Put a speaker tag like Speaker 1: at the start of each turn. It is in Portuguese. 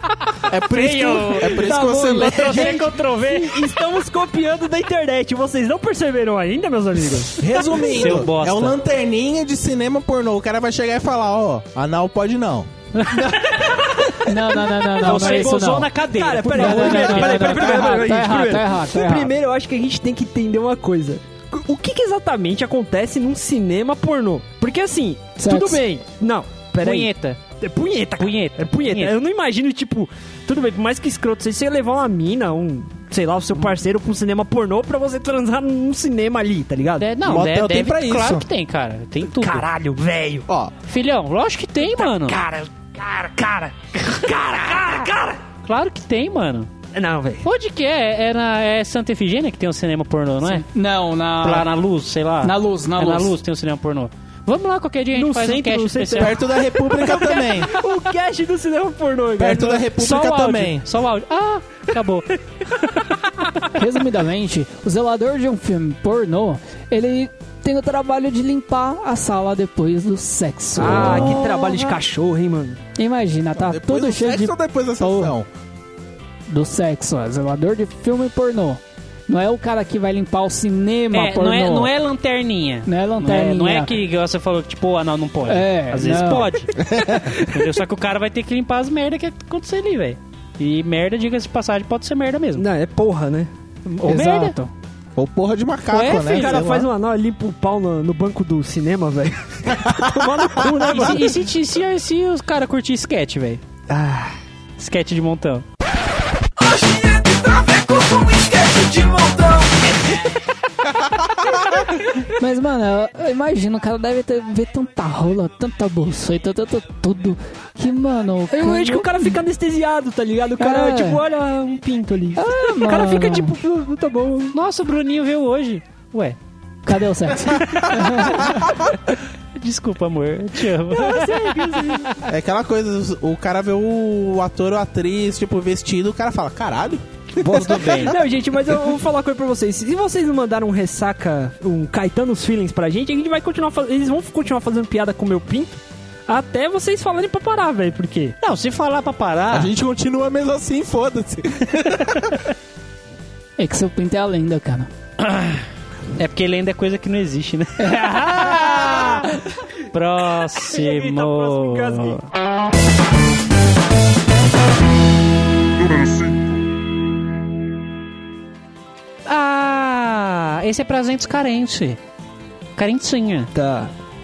Speaker 1: É por isso que, é por isso
Speaker 2: Tá
Speaker 1: que
Speaker 2: bom,
Speaker 1: você lê.
Speaker 3: Ctrl-C, Ctrl-V.
Speaker 2: Estamos copiando da internet. Vocês não perceberam ainda, meus amigos?
Speaker 1: Resumindo,
Speaker 3: Seu bosta.
Speaker 1: é o lanterninha de cinema pornô. O cara vai chegar e falar, ó, anal pode não.
Speaker 4: Não, não, não, não, não. Não é
Speaker 3: Você
Speaker 4: isso,
Speaker 3: gozou
Speaker 4: não.
Speaker 3: na cadeira.
Speaker 2: Cara,
Speaker 3: Por
Speaker 2: peraí,
Speaker 3: favor,
Speaker 4: não,
Speaker 2: primeiro,
Speaker 4: não,
Speaker 2: peraí, peraí,
Speaker 4: não, tá
Speaker 2: peraí,
Speaker 4: errado,
Speaker 2: peraí,
Speaker 4: tá
Speaker 2: gente,
Speaker 4: errado,
Speaker 2: primeiro.
Speaker 4: tá errado, tá errado.
Speaker 2: Primeiro, eu acho que a gente tem que entender uma coisa. O que, que exatamente acontece num cinema pornô? Porque assim,
Speaker 4: Sexo.
Speaker 2: tudo bem. Não, peraí.
Speaker 3: Punheta.
Speaker 2: É punheta, cara.
Speaker 3: Punheta.
Speaker 2: É punheta.
Speaker 3: Punheta.
Speaker 2: Eu não imagino, tipo, tudo bem, por mais que escroto seja, você levar uma mina, um, sei lá, o seu parceiro pra um cinema pornô pra você transar num cinema ali, tá ligado?
Speaker 4: É,
Speaker 3: De- É, não,
Speaker 1: Motel
Speaker 3: deve,
Speaker 1: tem
Speaker 3: deve,
Speaker 1: pra isso.
Speaker 3: claro que tem, cara. Tem tudo.
Speaker 2: Caralho, velho.
Speaker 1: Ó,
Speaker 3: Filhão, lógico que tem, mano.
Speaker 2: Cara, cara, cara. Cara, cara, cara.
Speaker 3: Claro que tem, mano.
Speaker 2: Não, velho.
Speaker 3: Onde que é? É, na, é Santa Efigênia que tem um cinema pornô, não é?
Speaker 4: Não, na...
Speaker 3: Lá na luz, sei lá.
Speaker 4: Ah. Na Luz, na
Speaker 3: É
Speaker 4: Luz.
Speaker 3: Na luz tem um cinema pornô. Vamos lá, qualquer dia a gente
Speaker 2: No
Speaker 3: faz
Speaker 2: centro,
Speaker 3: um
Speaker 2: no
Speaker 3: cast
Speaker 2: centro.
Speaker 3: especial.
Speaker 1: perto da República também.
Speaker 2: O cast do cinema pornô, cara.
Speaker 1: Perto da
Speaker 3: Só o
Speaker 1: República
Speaker 3: áudio,
Speaker 1: também.
Speaker 3: só o áudio. Ah, acabou.
Speaker 4: Resumidamente, o zelador de um filme pornô, ele tem o trabalho de limpar a sala depois do sexo.
Speaker 2: Ah, que trabalho de cachorro, hein, mano.
Speaker 4: Imagina, tá
Speaker 1: Depois
Speaker 4: tudo
Speaker 1: do
Speaker 4: cheio
Speaker 1: sexo
Speaker 4: de
Speaker 1: ou depois da
Speaker 4: Porra.
Speaker 1: sessão?
Speaker 4: do sexo, ó, zelador de filme pornô. Não é o cara que vai limpar o cinema
Speaker 3: É,
Speaker 4: pornô.
Speaker 3: não, é, não é lanterninha.
Speaker 4: Não é
Speaker 3: Não é,
Speaker 4: lanterninha.
Speaker 3: não é que você falou que, tipo, ah, não, não pode.
Speaker 4: É,
Speaker 3: Às vezes
Speaker 4: não.
Speaker 3: pode. Entendeu? Só que o cara vai ter que limpar as merda que aconteceu ali, velho. E merda, diga-se de passagem, pode ser merda mesmo.
Speaker 2: Não, é porra, né?
Speaker 3: Ou merda.
Speaker 4: Exato.
Speaker 1: Ou porra de macaco,
Speaker 3: Ué,
Speaker 1: né?
Speaker 3: É, filho,
Speaker 2: É, O cara
Speaker 1: Sei lá.
Speaker 2: faz um anal e limpa o pau no, no banco do cinema, velho. Tomar no cu, né, mano?
Speaker 3: E se, e se, se, se os caras curtir sketch, velho?
Speaker 2: Ah.
Speaker 3: Sketch de montão.
Speaker 4: Mas, mano, eu- eu imagino, o cara deve ter ver tanta rola, tanta bolseta, tanto tudo. Que, mano. o
Speaker 2: Eu
Speaker 4: cara-
Speaker 2: vejo que o cara fica anestesiado, tá ligado? O cara,
Speaker 4: É.
Speaker 2: tipo, olha um pinto ali.
Speaker 4: Ah,
Speaker 2: o cara
Speaker 4: mano.
Speaker 2: fica tipo, "Ah, tá bom.
Speaker 3: Nossa, o Bruninho veio hoje. Ué,
Speaker 4: Cadê o sexo?
Speaker 3: desculpa, amor. Eu te amo. um-
Speaker 1: É aquela coisa, o cara vê o ator ou atriz, tipo, vestido, o cara fala, caralho.
Speaker 3: Tudo bem.
Speaker 2: Não, gente, mas eu vou falar uma coisa pra vocês. Se vocês não mandaram um ressaca, um Caetano's Feelings pra gente, a gente vai continuar fazendo. Eles vão continuar fazendo piada com o meu pinto até vocês falarem pra parar, velho. Por quê?
Speaker 3: Não, se falar pra parar...
Speaker 1: A gente continua mesmo assim, foda-se.
Speaker 4: é que seu pinto é a lenda, cara.
Speaker 3: É porque lenda é coisa que não existe, né?
Speaker 2: Eita, Então, próximo caso
Speaker 3: próximo.
Speaker 5: Número 5.
Speaker 3: Ah, esse é pra gente carente. Carentinha.
Speaker 2: Tá.